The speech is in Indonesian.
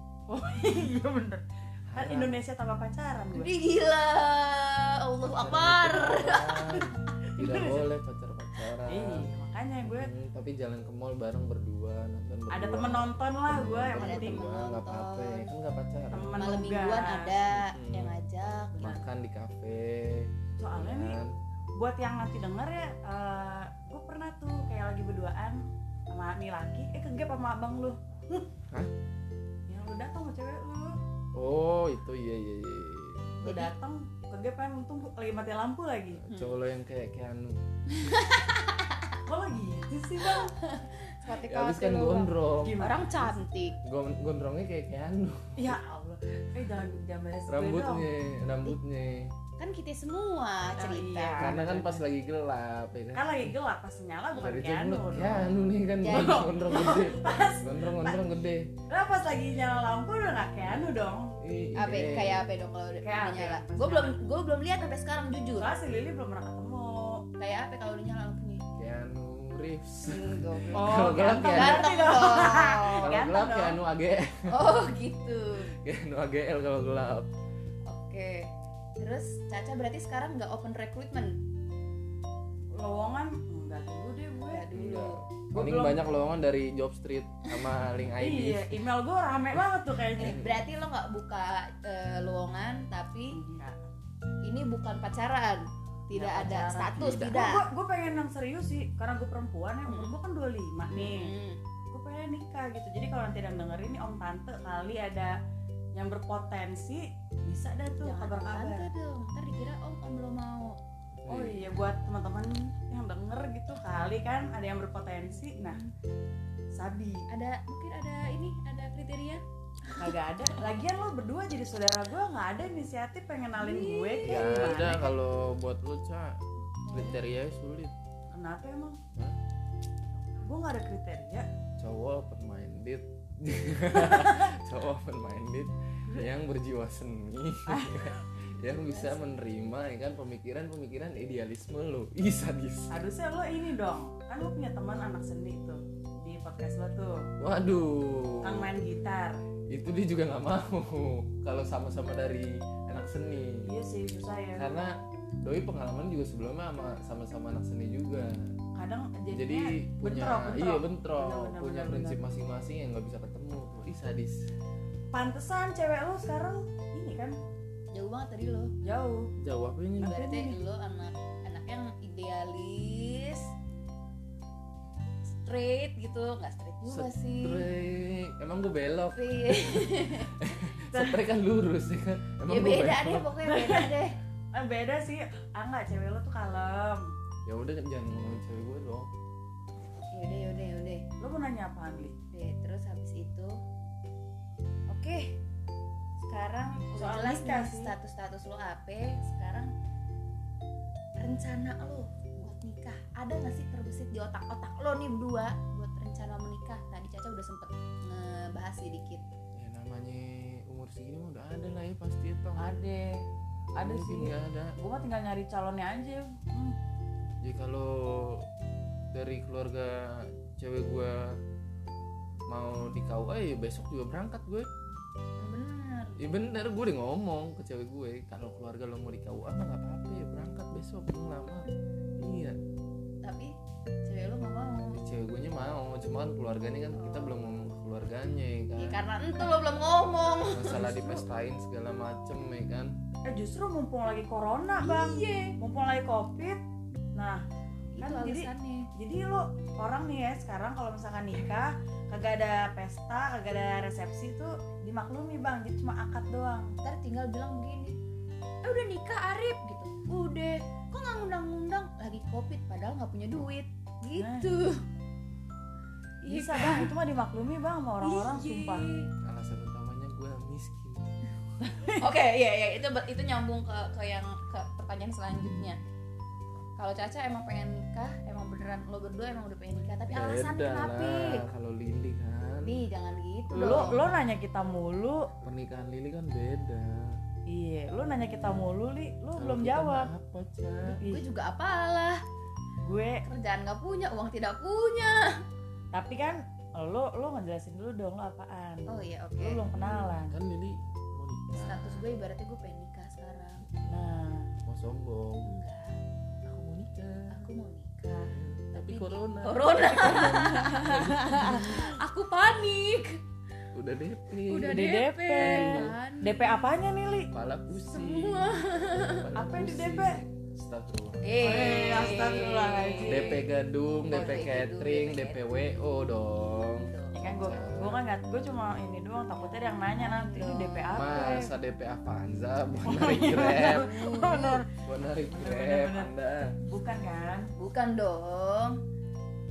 oh iya bener kan Haram. Indonesia tambah pacaran gue Jadi gila Allah Pacaran akbar itu haram. tidak boleh pacar pacaran iya makanya gue Hmm, tapi jalan ke mall bareng berdua nonton berdua Iya, ada temen nonton lah gue yang Ada penting temen. berdua nggak apa-apa nonton. kan nggak pacaran temen malam nugas. mingguan ada Hmm. yang ngajak makan di kafe soalnya nih kan. buat yang nanti denger ya gue pernah tuh kayak lagi berduaan sama nih laki eh kegep sama abang lu Hah? yang lu datang sama cewek lu oh itu iya iya iya lu Jadi- datang kegep kan untung lagi mati lampu lagi cowok lo yang kayak Keanu kok lagi gitu sih bang Seperti ya habis kasih kan lo, Bang. gondrong Gimana? orang cantik Gon- gondrongnya kayak Keanu ya allah eh jangan jangan bahas gue dong. rambutnya rambutnya kan kita semua iya. cerita karena kan pas lagi gelap ya kan lagi gelap pas nyala bukan Dari Keanu jemlut, dong. Keanu nih kan Jadi- gondrong gede pas gondrong gondrong gede lah pas lagi nyala lampu udah gak Keanu dong Ih, apa iya. kayak apa dong kalau udah Kayak udah apa? nyala Pas gue nyala. belum gue belum lihat sampai sekarang jujur soalnya si Lili belum pernah ketemu kayak apa kalau udah nyala lampunya Keanu Reeves Hmm, goblok. Oh, Kalau gelap ganteng Keanu. ganteng berarti dong kalau Ganteng gelap dong. Keanu AGL oh gitu Keanu AGL kalau gelap Iya. oke terus Caca berarti sekarang nggak open recruitment lowongan enggak dulu deh gue nggak dulu Gua paling belum- banyak lowongan dari job street sama link ID Iya, email gue rame banget tuh kayaknya. Eh, berarti lo nggak buka eh, lowongan tapi ini bukan pacaran tidak Nggak ada pacaran. status Tidak. tidak, Gue gue pengen yang serius sih, karena gue perempuan ya, umur gue kan 25 nih. Hmm. Gue pengen nikah gitu. Jadi kalau nanti yang dengerin nih om tante kali ada yang berpotensi bisa dah tuh jangan kabar-kabar. tante dong ntar dikira om om lo mau Oh iya buat teman-teman yang denger gitu kali kan ada yang berpotensi. Nah, Sabi ada mungkin ada ini ada kriteria kagak ada. Lagian lo berdua jadi saudara gue nggak ada inisiatif pengen nalin Iya. gue kayak Gak gimana? ada kalau buat lu Ca Kriteria sulit Kenapa emang? Hah? Gue nggak ada kriteria. Cowok open minded Cowok open minded Yang berjiwa seni Yang bisa menerima ya kan Pemikiran-pemikiran idealisme lu Ih sadis harusnya lo ini dong kan lo punya teman anak seni tuh di podcast lo tuh Waduh kan main gitar Itu dia juga gak mau Kalau sama-sama dari anak seni iya sih susah ya Karena doi pengalaman juga sebelumnya sama sama-sama anak seni juga kadang jadinya jadi punya bentrok, bentrok. iya bentrok Benar-benar, punya benar-benar. prinsip masing-masing yang nggak bisa ketemu ih sadis pantesan cewek lo sekarang ini kan jauh banget tadi lo jauh jawabnya ini berarti lo anak anak yang idealis straight gitu nggak straight juga sih straight emang gue belok Straight. straight kan lurus ya kan emang ya gue beda belok deh pokoknya beda deh Eh, beda sih ah nggak cewek lo tuh kalem ya udah jangan ngomongin cewek gue dong yaudah yaudah yaudah lo mau nanya apaan li deh terus habis itu oke sekarang udah Soal jelas nikah nih sih. status status lo apa sekarang rencana lo buat nikah ada nggak sih terbesit di otak otak lo nih berdua buat rencana menikah tadi caca udah sempet ngebahas sedikit ya namanya umur segini mah udah ada lah ya pasti ya tong ada ada Mungkin sih. nggak ada gue mah tinggal nyari calonnya aja hmm. jadi kalau dari keluarga cewek gue mau di KUA ya besok juga berangkat gue Yang bener Ya bener, gue udah ngomong ke cewek gue Kalau keluarga lo mau di KUA mah gak apa-apa ya Berangkat besok, gue ngelamar Iya, tapi cewek lo nggak mau ya, cewek gue nya mau Cuma kan keluarganya kan kita belum ngomong ke keluarganya ya Ya, kan karena itu lo belum ngomong Masalah dipestain segala macem ya kan eh justru mumpung lagi corona bang iya mumpung lagi covid nah itu Kan jadi- alasannya jadi lo orang nih ya sekarang kalau misalkan nikah kagak ada pesta kagak ada resepsi tuh dimaklumi bang jadi cuma akad doang ntar tinggal bilang begini eh udah nikah Arif gitu udah kok nggak ngundang-ngundang lagi covid padahal nggak punya duit gitu Iya Nah. bisa bang itu mah dimaklumi bang sama orang-orang Iya. sumpah alasan utamanya gue miskin Oke, iya iya itu itu nyambung ke ke yang ke pertanyaan selanjutnya. Kalau Caca emang pengen nikah, emang beneran lo berdua emang udah pengen nikah, tapi Ya Ya, alasan Beda kenapa? lah kalau Lili kan Bi, jangan gitu lo dong. lo nanya kita mulu pernikahan Lili kan beda iya lo nanya kita mulu li lo Kalau belum kita jawab mah apa Cak? gue Ih, juga apalah, gue kerjaan nggak punya, uang tidak punya. tapi kan lo lo ngejelasin dulu dong lo apaan Oh iya oke. lo belum kenalan kan Lili mau nikah Status gue ibaratnya gue pengen nikah sekarang. nah mau sombong Enggak, aku mau nikah aku mau nikah. tapi Tapi- corona Corona. Oh, aku panik. udah DP Udah Udah DP. DP. kan. DP apanya nih li kepala pusing Semua. Kepala Apa yang di pusing. DP? Status Eh, Eh, astagfirullahaladzim. DP gadung, Oh, DP DP catering, gedung, DP WO dong ya kan gue gue kan nggak gue cuma ini doang takutnya ada yang nanya nanti ini DP apa Masa DP Avanza buat narik Grab Honor. Buat narik Grab Bener-bener. Anda bukan kan Bukan dong.